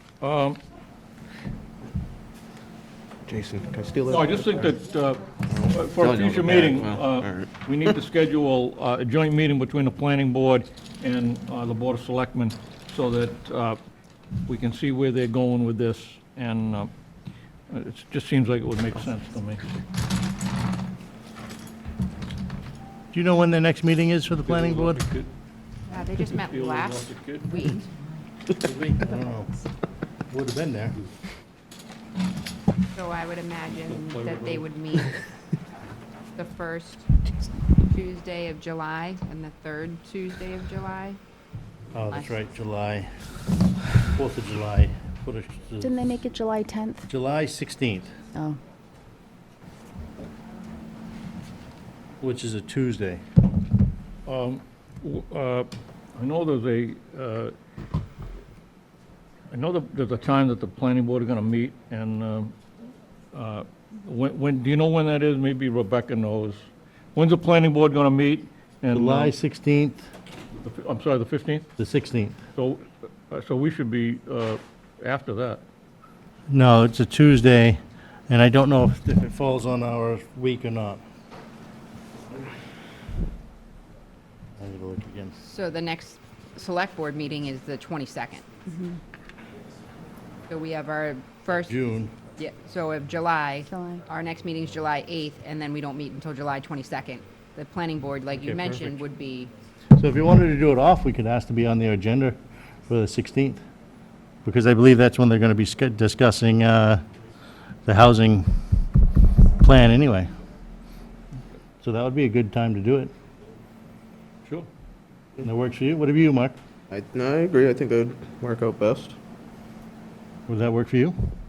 Um, Jason, can I steal that? No, I just think that uh, for a Telling you future to back, meeting, well, uh, all right. we need to schedule uh, a joint meeting between the planning board and uh, the board of selectmen so that uh, we can see where they're going with this. And uh, it just seems like it would make sense to me. Do you know when the next meeting is for the planning board? Uh, They just met Feel like last a kid. week. Would have been there. So I would imagine that they would meet the first Tuesday of July and the third Tuesday of July. Oh, that's right, July, 4th of July, What is the- Didn't they make it July 10th? July 16th, Oh. which is a Tuesday. Um, w- uh, I know there's a, uh, I know that there's a time that the planning board are going to meet, and um, uh, when, when- do you know when that is? Maybe Rebecca knows. When's the planning board going to meet? And, uh, July 16th, the fi- I'm sorry, the 15th? the 16th. So, uh, so we should be uh, after that. No, it's a Tuesday, and I don't know if if it falls on our week or not. I need to look again. So the next select board meeting is the 22nd. So we have our first, June, yeah, so of July. July. Our next meeting's July 8th, and then we don't meet until July 22nd. The planning board, like you Okay, mentioned, perfect. would be, So if you wanted to do it off, we could ask to be on the agenda for the 16th, because I believe that's when they're going to be sc- discussing uh, the housing plan anyway. So that would be a good time to do it. Sure. And that works for you? What about you, Mark? I, no, I agree. I think that would work out best. Would that work for you?